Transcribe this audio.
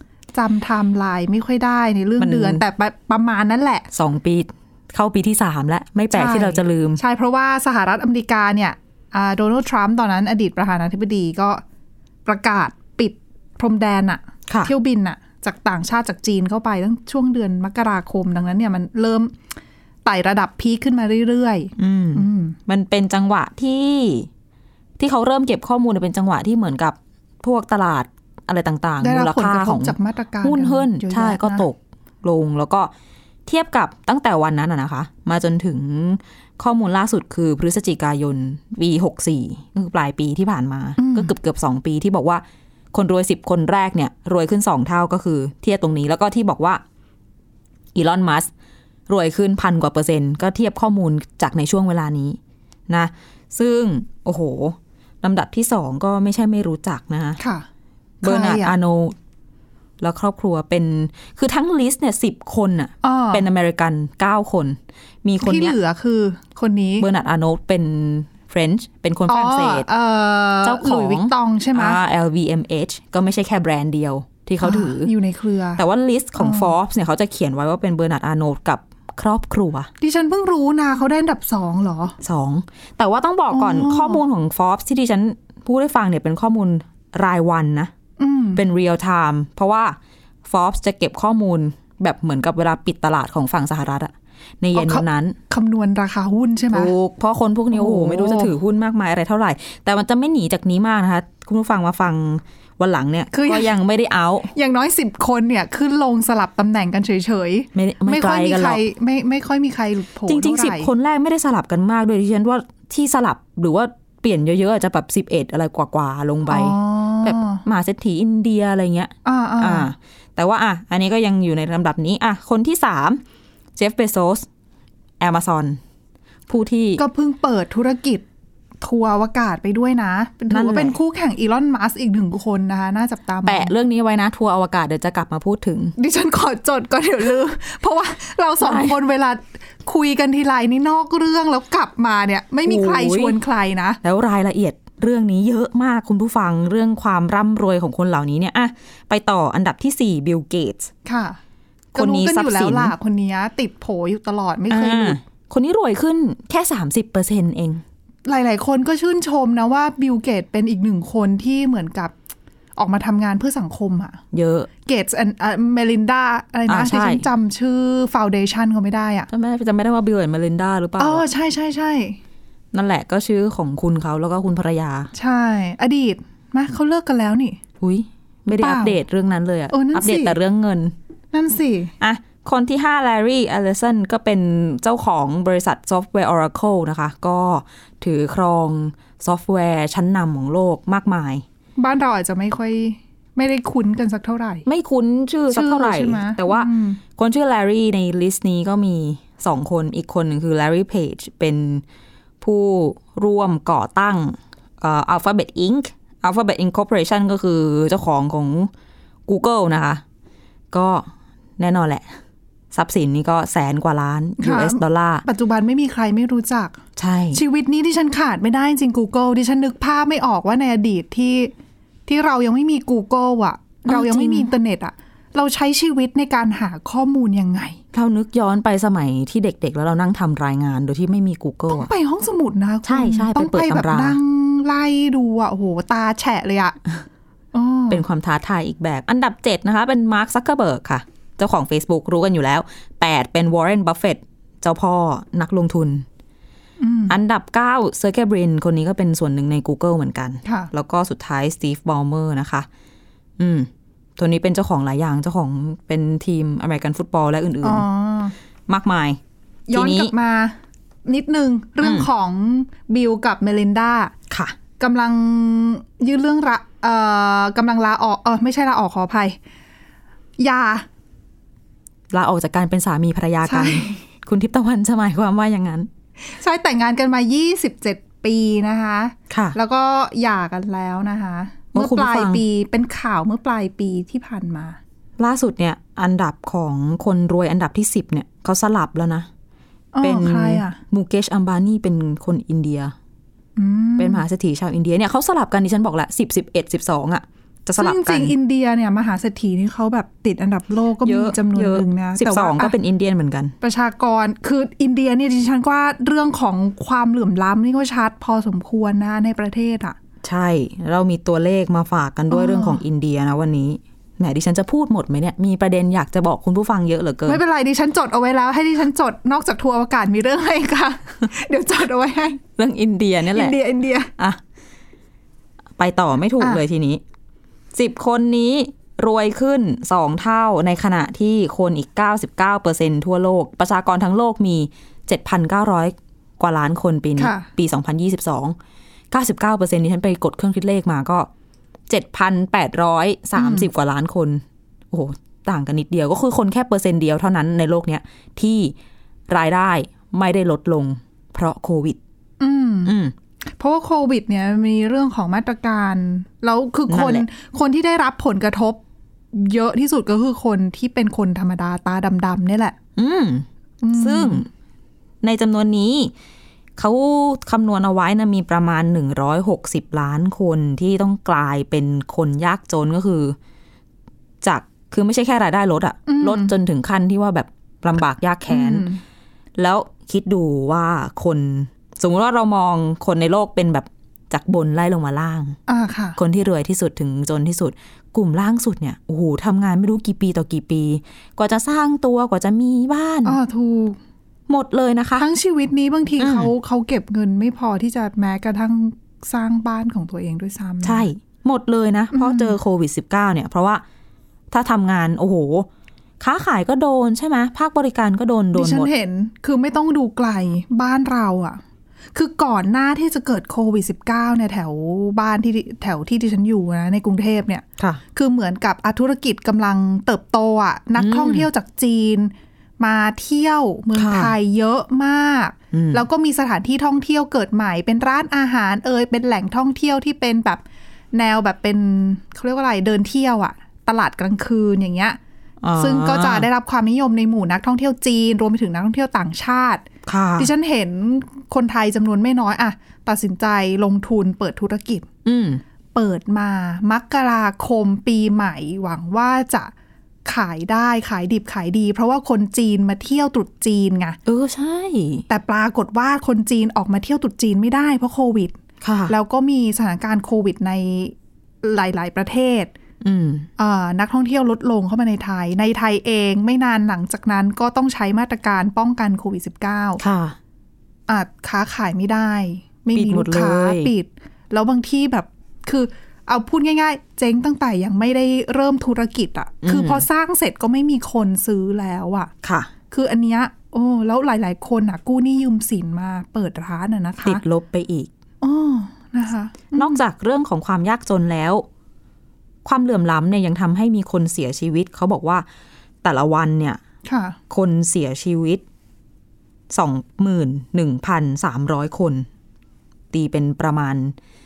จำไทม์ไลน์ไม่ค่อยได้ในเรื่อง มัน เดือน แต่ประประมาณนั้นแหละ สองปีเข้าปีที่สามแล้ว ไม่แปลก ใช่ ที่เราจะลืม ใช่เพราะว่าสหรัฐอเมริกาเนี่ยอ่าโดนัลด์ทรัมป์ตอนนั้นอดีตประธานาธิบดีก็ประกาศปิดพรมแดนอะ ค่ะ เที่ยวบินอะจากต่างชาติจากจีนเข้าไปตั้งช่วงเดือนมกราคมดังนั้นเนี่ยมันเริ่มไต่ระดับพีคขึ้นมาเรื่อย อืม ๆอืม มันเป็นจังหวะที่ที่เขาเริ่มเก็บข้อมูลเนี่ยเป็นจังหวะที่เหมือนกับพวกตลาดอะไรต่าง ได้ ๆ รั มูลบผล ค่าก ระท ข บ อง จากมาตรการ หุ้นเฮิน เยอะแยะ ใช่ก็ นะ ตกลงแล้วก็เทียบกับตั้งแต่วันนั้นอะนะคะ มาจนถึงข้อมูลล่าสุดคือพฤศจิกายนปี64ก็คือปลายปีที่ผ่านมา ก็เกือบเกือบสองปีที่บอกว่าคนรวยสิบคนแรกเนี่ย รวยขึ้นสองเท่าก็คือเทียบตรงนี้แล้วก็ที่บอกว่าอีลอนมัสรวยขึ้นพันกว่าเปอร์เซ็นต์ก็เทียบข้อมูลจากในช่วงเวลานี้นะ ซึ่งโอ้โหลำดับที่สองก็ไม่ใช่ไม่รู้จักนะคะ ค่ะ เบอร์นาร์ด ใค อาร์โนลด์และครอบครัวเป็นคือทั้งลิสต์เนี่ยสิบคนอ่ะ อ่า เป็นอเมริกันเก้าคน มีคน ที่ เนี้ เห ย ลือคือคนนี้ เบอร์นาร์ดอาร์โนลด์เป็นเฟรนช์เป็นคนฝรั่งเศส อ๋ออ่อ เจ้าของ หลุยส์วิกตองใช่ไหม อ่า LVMH ก็ไม่ใช่แค่แบรนด์เดียวที่เขาถืออ อยู่ในเครือ แต่ว่าลิสต์ของ Forbes เนี่ยเขาจะเขียนไว้ว่าเป็นเบอร์นาร์ดอาร์โนลด์กับครอบครัว ดิฉันเพิ่งรู้นะเขาได้อันดับสองเหรอ สองแต่ว่าต้องบอกก่อน อ๋อ ข้อมูลของ Forbes ที่ดิฉันพูดให้ฟังเนี่ยเป็นข้อมูลรายวันนะ อืม เป็น real time เพราะว่า Forbes จะเก็บข้อมูลแบบเหมือนกับเวลาปิดตลาดของฝั่งสหรัฐอะในเย็นวัอ๋อเขา นนั้น คำนวณราคาหุ้นใช่ไหม ถูกเพราะคนพวกนี้โอ้โห โอ้ ไม่รู้จะถือหุ้นมากมายอะไรเท่าไหร่ แต่มันจะไม่หนีจากนี้มากนะคะ คุณผู้ฟังมาฟังวันหลังเนี่ย ก็ยังไม่ได้เอา อย่างน้อยสิบคนเนี่ย ขึ้นลงสลับตำแหน่งกันเฉย ไม่ ๆ ไม่ ไม่ ไกล ค่อยมี กันห ใค รอรก ไม่ไม่ค่อยมีใครหลุดโผล่ จริงๆสิบเท่าไห คนแรกไม่ได้สลับกันมากด้วยดิฉันว่าที่สลับหรือว่าเปลี่ยนเยอะๆอาจจะแบบสิบเอ็ดอะไรกว่าๆลงไป อ๋อ แบบมหาเศรษฐีอินเดียอะไรเงี้ย อ่าอ่า อ่าแต่ว่าอ่ะอันนี้ก็ยังอยู่ในลำดับนี้อ่ะคนที่สามเจฟเบโซส Amazon ผู้ที่ ก็เพิ่งเปิดธุรกิจทัวร์อวกาศไปด้วยนะเป็น นั่ ถื นแหละอว่าเป็นคู่แข่งอีลอนมัสอีกหนึ่งคนนะคะ น่าจับตามอง แปะเรื่องนี้ไว้นะ ทัวร์อวกาศเดี๋ยวจะกลับมาพูดถึง ดิฉันขอจดก่อนเดี๋ยวลืม เพราะว่าเราสอง ได้ คนเวลาคุยกันทีไรนี่นอกเรื่องแล้วกลับมาเนี่ย ไม่มีใคร โอ้ย ชวนใครนะ แล้วรายละเอียดเรื่องนี้เยอะมากคุณผู้ฟังเรื่องความร่ำรวยของคนเหล่านี้เนี่ยอ่ะไปต่ออันดับที่สี่บิลเกตส์ ค่ะ คนนี้ ก็รู้กัอทรัยู่พย์สินแล้วล่ะคนนี้ติดโผอยู่ตลอดไม่เคยหลุด คนนี้รวยขึ้นแค่ 30%เอง หลาย ๆ คนก็ชื่นชมนะว่าบิลเกตเป็นอีกหนึ่งคนที่เหมือนกับออกมาทำงานเพื่อสังคมอะ เยอะ เกตส์เมลินดาอะไรนะ อ่าใช่ ดิฉันจำชื่อฟาวเดชันเขาไม่ได้อะ จำไม่ได้จำไม่ได้ว่าบิลแอนด์เมลินดาหรือเปล่า อ๋อใช่ใช่ใช่ นั่นแหละก็ชื่อของคุณเขาแล้วก็คุณภรรยา ใช่ อดีตมาเขาเลิกกันแล้วนี่ อุ้ยไม่ได้ เปล่า อัปเดตเรื่องนั้นเลยอะ เออนั่นสิ อัปเดตแต่เรื่องเงิน นั่นสิ อ่ะ คนที่5 Larry Ellison ก็เป็นเจ้าของบริษัทซอฟต์แวร์ Oracle นะคะ ก็ถือครองซอฟต์แวร์ชั้นนำของโลกมากมาย บ้านเราอาจจะไม่ค่อย ไม่ได้คุ้นกันสักเท่าไหร่ ไม่คุ้นชื่อสักเท่าไหร่ ชื่อใช่ไหม แต่ว่า อืม คนชื่อแลรี่ในลิสต์นี้ก็มีสองคนอีกคนหนึ่งคือแลรี่เพจเป็นผู้ร่วมก่อตั้งอัลฟาเบตอิงค์อัลฟาเบตอินคอร์ปอเรชันก็คือเจ้าของของ Google นะคะ ก็แน่นอนแหละ ทรัพย์สินนี่ก็แสนกว่าล้าน ค่ะ US ดอลลาร์ ปัจจุบันไม่มีใครไม่รู้จัก ใช่ ชีวิตนี้ที่ฉันขาดไม่ได้จริง Google ดิฉันนึกภาพไม่ออกว่าในอดีตที่ที่เรายังไม่มี Google อะเรายังไม่มีอินเทอร์เน็ตอะเราใช้ชีวิตในการหาข้อมูลยังไง เรานึกย้อนไปสมัยที่เด็กๆ แล้วเรานั่งทำรายงานโดยที่ไม่มี Google อะ ไปห้องสมุดนะคุณ ใช่ใช่ไป ต้อง เปิด ไปแบบ ตำรา นั่งไล่ดูอะโอ้โห ตาแฉะเลย อะอ๋อ เป็นความท้าทายอีกแบบ อันดับ 7 นะคะ เป็นมาร์คซักเคอร์เบิร์กค่ะ เจ้าของ Facebook รู้กันอยู่แล้ว 8 เป็นวอร์เรนบัฟเฟตเจ้าพ่อนักลงทุน อันดับ 9 เซอร์เกบรินคนนี้ก็เป็นส่วนหนึ่งใน Google เหมือนกัน ค่ะ แล้วก็สุดท้ายสตีฟบอลเมอร์นะคะ อืม ตัวนี้เป็นเจ้าของหลายอย่างเจ้าของเป็นทีมอเมริกันฟุตบอลและอื่ อ๋ น อ ๆ มากมาย ย้อนกลับมา นิดนึง เรื่องของบิลกับเมลินดา ค่ะ กำลังยื่นเรื่องละเอ่อกำลังลาออก เออไม่ใช่ลาออกขออภัยหยา ลาออกจากการเป็นสามีภรรยากัน ใช่ คุณทิพย์ตะวันจะหมายความว่าอย่างนั้น ใช่แต่งงานกันมา 27 ปีนะคะ ค่ะ แล้วก็หย่ากันแล้วนะคะ โอ้ เมื่อ คุณ ป ผู้ ลา ฟั ย ง ปีเป็นข่าวเมื่อปลายปีที่ผ่านมา ล่าสุดเนี่ยอันดับของคนรวยอันดับที่ 10เนี่ยเขาสลับแล้วนะ เป็ เป็น น ใครอ่ะ มูเกชอัมบานีเป็นคนอินเดีย อืม เป็นมหาเศรษฐีชาวอินเดียเนี่ยเขาสลับกันดิฉันบอกละสิบสิบเอ็ดสิบสองอ่ะ จะส ซึ่ ลั ง บ จ กั ริ น งๆอินเดียเนี่ยมหาเศรษฐีนี่เขาแบบติดอันดับโลกก็มีจำนวนหนึ่งนะ สิบ แต่ สอ ว่าง ก็เป็นอินเดียนเหมือนกัน ประชากรคืออินเดียเนี่ยดิฉันว่าเรื่องของความเหลื่อมล้ำนี่ก็ชัดพอสมควรนะในประเทศอ่ะ ใช่ เรามีตัวเลขมาฝากกันด้วยเรื่องของอินเดียนะวันนี้แหมดิฉันจะพูดหมดไหมเนี่ยมีประเด็นอยากจะบอกคุณผู้ฟังเยอะเหลือเกิน ไม่เป็นไรดิฉันจดเอาไว้แล้ว ให้ดิฉันจดนอกจากทัวร์อากาศมีเรื่องอะไรอีกค่ะ เดี๋ยวจดเอาไว้ให้ เรื่องอินเดียเนี่ยแห อิ ละ นเดียอินเดีย อะไปต่อไม่ถูก อ่ะ เลยทีนี้สิบคนนี้รวยขึ้นสองเท่าในขณะที่คนอีก 99%ทั่วโลก ประชากรทั้งโลกมี 7,900 กว่าล้านคนปีนี้ ค่ะ ปี 2022 99%นี้ฉันไปกดเครื่องคิดเลขมาก็ 7,830 กว่าล้านคน โอ้โห ต่างกันนิดเดียวก็คือคนแค่เปอร์เซ็นต์เดียวเท่านั้นในโลกเนี้ยที่รายได้ไม่ได้ลดลง เพราะโควิด อืม อืม เพราะว่าโควิด เนี่ยมีเรื่องของมาตรการ แล้วคือคน นั่นแหละ คนที่ได้รับผลกระทบ เยอะที่สุดก็คือคนที่เป็นคนธรรมดาตาดำๆเนี่ยแหละ อืม ซึ่งในจำนวนนี้เขาคำนวณเอาไว้นะมีประมาณ 160 ล้านคนที่ต้องกลายเป็นคนยากจนก็คือ จากคือไม่ใช่แค่รายได้ลดอะ อืม ลดจนถึงขั้นที่ว่าแบบลำบากยากแค้น อืม แล้วคิดดูว่าคน สมมติว่าเรามองคนในโลกเป็นแบบจากบนไล่ลงมาล่าง อ่าค่ะ คนที่รวยที่สุดถึงจนที่สุด กลุ่มล่างสุดเนี่ยโอ้โหทำงานไม่รู้กี่ปีต่อกี่ปี กว่าจะสร้างตัวกว่าจะมีบ้าน อ๋อถูก หมดเลยนะคะ ทั้งชีวิตนี้บางที อืม เขาเขาเก็บเงินไม่พอที่จะแม้กระทั่งสร้างบ้านของตัวเองด้วยซ้ำนะ ใช่ หมดเลยนะ เพราะเจอโควิด -19 เนี่ย เพราะว่าถ้าทำงาน โอ้โห ค้าขายก็โดนใช่ไหมภาคบริการก็โดน โด ดิ น ฉั หมด เห็นคือไม่ต้องดูไกลบ้านเราอะคือก่อนหน้าที่จะเกิดโควิด -19 เนี่ยแถวบ้านที่แถวที่ดิฉันอยู่นะในกรุงเทพเนี่ย ค่ะ คือเหมือนกับอะธุรกิจกำลังเติบโตอะนัก อืม ท่องเที่ยวจากจีน มาเที่ยวเมือง ค่ะ ไทยเยอะมาก อืม แล้วก็มีสถานที่ท่องเที่ยวเกิดใหม่ เป็นร้านอาหารเอ่ยเป็นแหล่งท่องเที่ยวที่เป็นแบบแนวแบบเป็นเขาเรียกว่าอะไรเดินเที่ยวอะตลาดกลางคืนอย่างเงี้ย อ่า ซึ่งก็จะได้รับความนิยมในหมู่นักท่องเที่ยวจีน รวมไปถึงนักท่องเที่ยวต่างชาติ ค่ะ ที่ฉันเห็นคนไทยจำนวนไม่น้อยอะตัดสินใจลงทุนเปิดธุรกิจ อืม เปิดมา มกราคมปีใหม่ หวังว่าจะขายได้ขายดิบขายดี เพราะว่าคนจีนมาเที่ยวตรุษจีนไง เออ ใช่ แต่ปรากฏว่าคนจีนออกมาเที่ยวตรุษจีนไม่ได้เพราะโควิด ค่ะ แล้วก็มีสถานการณ์โควิดในหลาย ๆ ประเทศ อืม เอ่อนักท่องเที่ยวลดลงเข้ามาในไทย ในไทยเองไม่นานหลังจากนั้นก็ต้องใช้มาตรการป้องกันโควิด -19 ค่ะ อาจค้าขายไม่ได้ ไม่ ปิ มี ดหม ลู ด กค้า เลย ปิด แล้วบางที่แบบคือเอาพูดง่ายๆ เจ๊งตั้งแต่ยังไม่ได้เริ่มธุรกิจอะ่ะ คือพอสร้างเสร็จก็ไม่มีคนซื้อแล้วอะ่ะ ค่ะ คืออันเนี้ยโอ้แล้วหลายๆ คนอะ่ะ กู้หนี้ยืมสินมาเปิดร้านอะนะคะ ติดลบไปอีก อ๋อนะคะ นอกจากเรื่องของความยากจนแล้ว ความเหลื่อมล้ำเนี่ยยังทำให้มีคนเสียชีวิต เขาบอกว่าแต่ละวันเนี่ย ค่ะ คนเสียชีวิต 21,300 คน ตีเป็นประมาณ